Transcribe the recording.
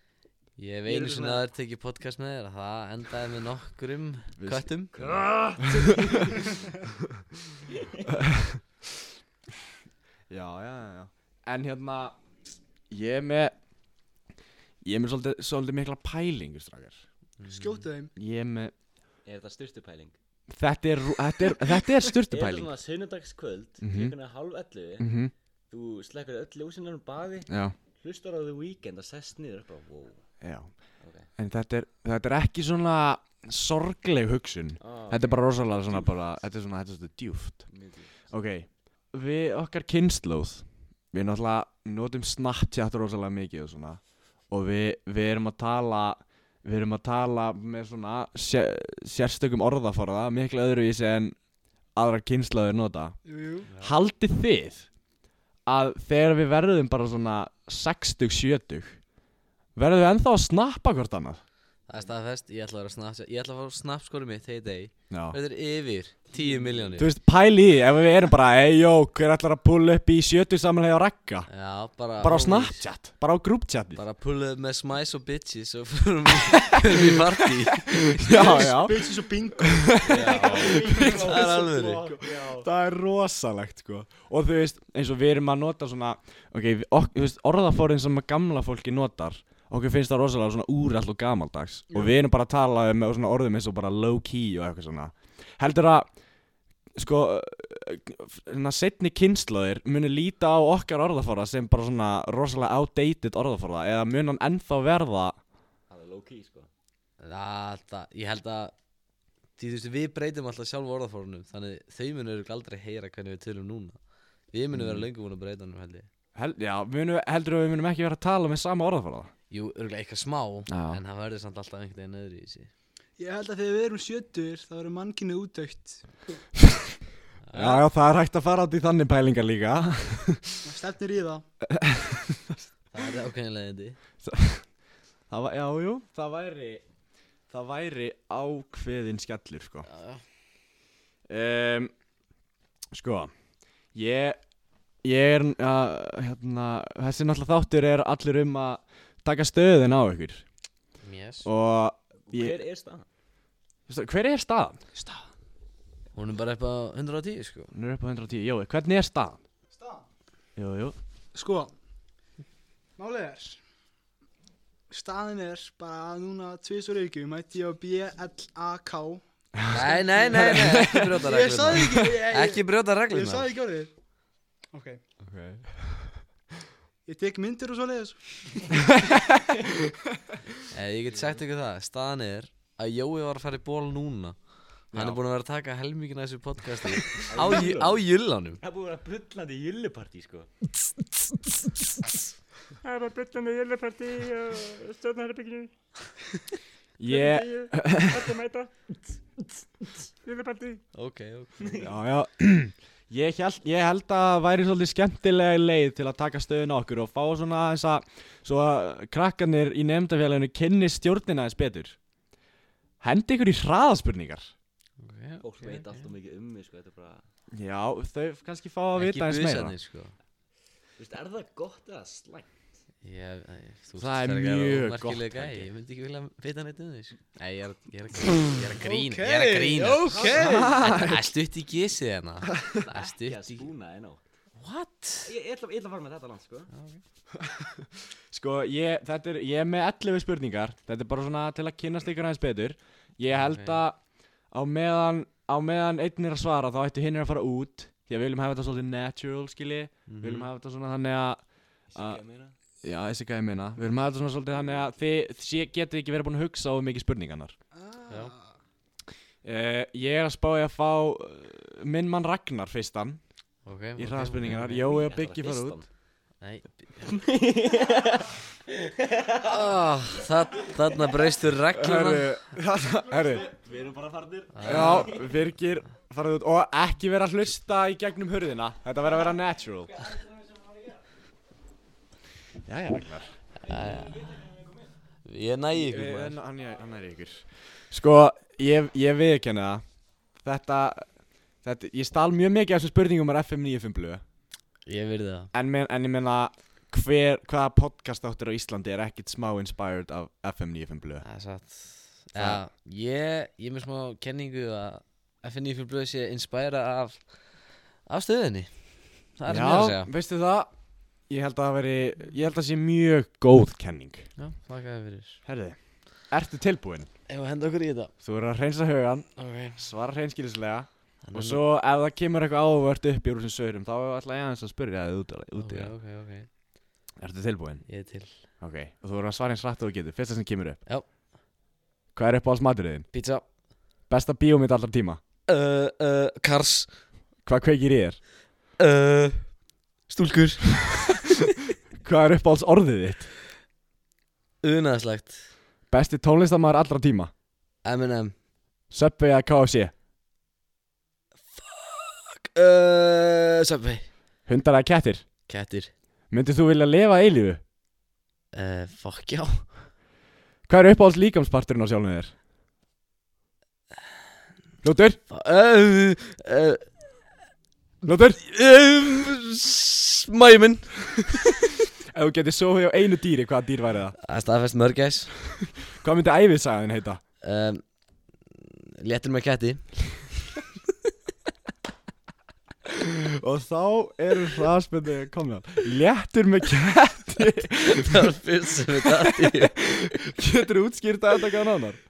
Ég Ég hef er einu sinni svona- að það er tekið podcast með þér að það endaði með nokkrum Við- köttum Já, já, já, já En hérna Ég er með Ég er með svolítið, svolítið mikla pælingu strákar Skjóttu Mm. þeim Ég er með Er þetta styrtupæling? Þetta er, rú- þetta er, þetta er Er þetta styrtupæling svona sunnudagskvöld, Mhm. klukkan er hálf ellu, Mhm, þú slekkur öll ljósinar um baði, Já, hlustar á The Weeknd og sest niður og bara, wow, já ok. En þetta er, þetta er ekki svona sorgleg hugsun Ah, Þetta er bara rosalega svona bara Þetta er svona, þetta er svona djúft mjög djúpt. Ok, við okkar kynnslóð Við náttúrulega notum Snapchat rosalega mikið og svona Og við, við erum að tala Við erum að tala með svona sér, Sérstökum orðaforða Miklu öðruvísi en aðrar kynnslóður nota Jú, jú Haldið þið Að þegar við verðum bara svona 60-70 Verðum við ennþá að snappa hvort annað Það er staðfest, ég ætla að vera snaps Ég ætla að fara snapskóri mitt, hey day Já Þetta er yfir 10 miljónir Þú veist, pæli í, því, ef við erum bara Ey, jó, hver ætlar að pulla upp í 70 samlega á ragga? Já, bara Bara á Snapchat, bara á grúpchati Bara pulluð með smice og bitches og fyrir mig í partí Já, já Bitches og bingo Það er alveg Það er rosalegt, sko Og þú veist, eins og við erum að nota svona Ok, við- ok- þú veist, orðaforðin sem að gamla fólki notar Okkur finnst það rosalega svona úræll og gamaldags Og við erum bara að tala um með svona orðum eins og bara low key og eitthvað svona Heldur að, sko Svona setni kynnslóðir muni líta á okkar orðaforða sem bara svona rosalega outdated orðaforða Eða mun hann ennþá verða Það er low key, sko. Það, það, ég held að Því þú veist, við breytum alltaf sjálf orðaforunum Þannig þau munur örugglega aldrei heyra hvernig við tölum núna Við munum Mm. vera löngu búin að breyta hann held ég Hel, já, munu, heldur að við munum ekki vera að tala um með sama orðaforða Jú, örgulega eitthvað smá Já. En það verður samt alltaf einhvern veginn öðru í þessi Ég held að þegar við erum sjötur þá erum mannkynni útökt Já, já, það er hægt að fara átt í þannig pælingar líka Það stefnir í það Það er ákveðinlega þetta það var, Já, jú, það væri Það væri ákveðin skellur, sko um, Sko Ég Ég er, uh, hérna Þessi náttúrulega þáttur er allir um að taka stöðin á ykkur Yes Og Ég... ég, Hver er staðan? Hver er staðan? Stað Hún er bara upp á 110 sko Hún er upp á 110, jói, hvernig er staðan? Stað Jú, jú Sko Málið er Staðin er bara að núna tvisur ykkur mætti ég á B-L-A-K Nei, nei, nei, nei, ekki brjóta Ég sagði regluna ekki ég- ég- Ekki brjóta Ég regluna sagði ekki orðið Ok okay. Ég tek myndir og svo leiðis Eh, Ég, ég get sagt ykkur það, staðan er að Jói var að fara í ból núna Hann er búin að vera að taka helmingina af þessu podcasti á, ju- á júllanum Það er búið að vera brullandi júllupartí, sko. Það var byllandi jölluparti og stjórnarherbygginu. Ég, Allir mæta. Jölluparti. Ok, ok Já, já Ég held, ég held að það væri svolítið skemmtilega leið til að taka stöðun okkur og fá svona þess að svo að krakkanir í nefndafélaginu kynni stjórnina þess betur Hendi ykkur í hraðaspurningar Fólk veit allt og mikið um mig, sko. Þetta er bara... Já, þau kannski fá að vita eins meira busarnir sko Þú veist, er það gott eða slæmt? Ég, ég, þú veist, Það er ekki að vera mjög ómerkilegur gott, gæi, held ég. Ég myndi ekki vilja vita neitt um því sko. Nei, ég er, ég er að grína Ég er að grína Ég er að grína Ok En Það er stutt í gisið hérna Það er Ekki að stutt í spúna en á. What? Ég ég ætla ég ætla að fara með þetta land, sko. Sko, ég, þetta er, ég er með 11 spurningar Þetta er bara svona til að kynnast ykkur aðeins betur Ég held Ok. að á meðan, á meðan einn er að svara þá ættu hinn er að fara út Því að við viljum hafa þetta svolítið natural, skilji Við viljum hafa þetta svona þannig að Ah. Ég meina. Já, þessi hvað ég meina. Við erum aðeins svona svolítið þannig að þið sé, getið ekki verið búin að hugsa á mikið spurningarnar. Já. Uh, ég er að spá ég að fá uh, minn mann Ragnar fyrstan Ok í ok, hraðspurningarnar. ok, ok. Jói Ég og ætla Byggi að fara fyrsta út. hann. Nei oh, það, Þarna breystur regluna herru, Við erum bara farnir. já, virkir farað út og ekki vera að hlusta í gegnum hurðina. Þetta verður að vera natural. Jæja, Ragnar. Ég næði ykkur Eh, maður en Hann er- hann er í ykkur. Sko, ég, ég viðkenni það. Þetta, þetta, ég stal mjög mikið af þessum spurningum á FM95 blöðu. Ég virði það En, men, en ég meina hver, hvaða podcast áttur á Íslandi er ekkit smá inspired af FM 95 blöð Það er satt Já, Það- ég, ég er með smá kenningu að FNI fyrir blöðu sé inspæra af af stöðinni Það er sem ég er að Já, segja veistu það Ég held að það veri, ég held að það sé mjög góð kenning Já, þakka þér fyrir Herði, ertu tilbúin? Ef að henda okkur í þetta Þú eru að hreinsa hugan, Ok svara hreinskilislega Þannig Og svo ef það kemur eitthvað áhugavert upp í úr þessum saurum Þá ætla ég aðeins að spyrja þið út, að- út í Ok, ok, ok það Ertu tilbúin? Ég er til Ok, og þú eru að svara eins rætt og þú getur Fyrsta sem kemur upp Já. Hvað er upp á alls maturiðin? Pizza Besta bíómynd allra tíma? Uh, uh, Kars Hvað kveikir í þér? uh, Stúlkur Hvað er upp á alls orðið þitt? Unaðslegt Besti tónlistamæður allra tíma? M&M Subway eða KFC? uh, Subway Hundar eða kettir? Kettir Myndið þú vilja lifa eilífu? uh, Fuck já Hvað er uppáhalds líkamsparturinn á sjálfum þér? Lútur, uh, uh, Lútur um, Mæmin Ef þú getur sofið á einu dýri, hvaða dýr væri það? Það er staðfest mörgæs Hvað myndi æfiðsæðin heita? um, Léttur með ketti Og þá eru hraðspöndu komna Léttur með ketti Það var fyrst sem við dætti Getur útskýrta þetta hvað nánar?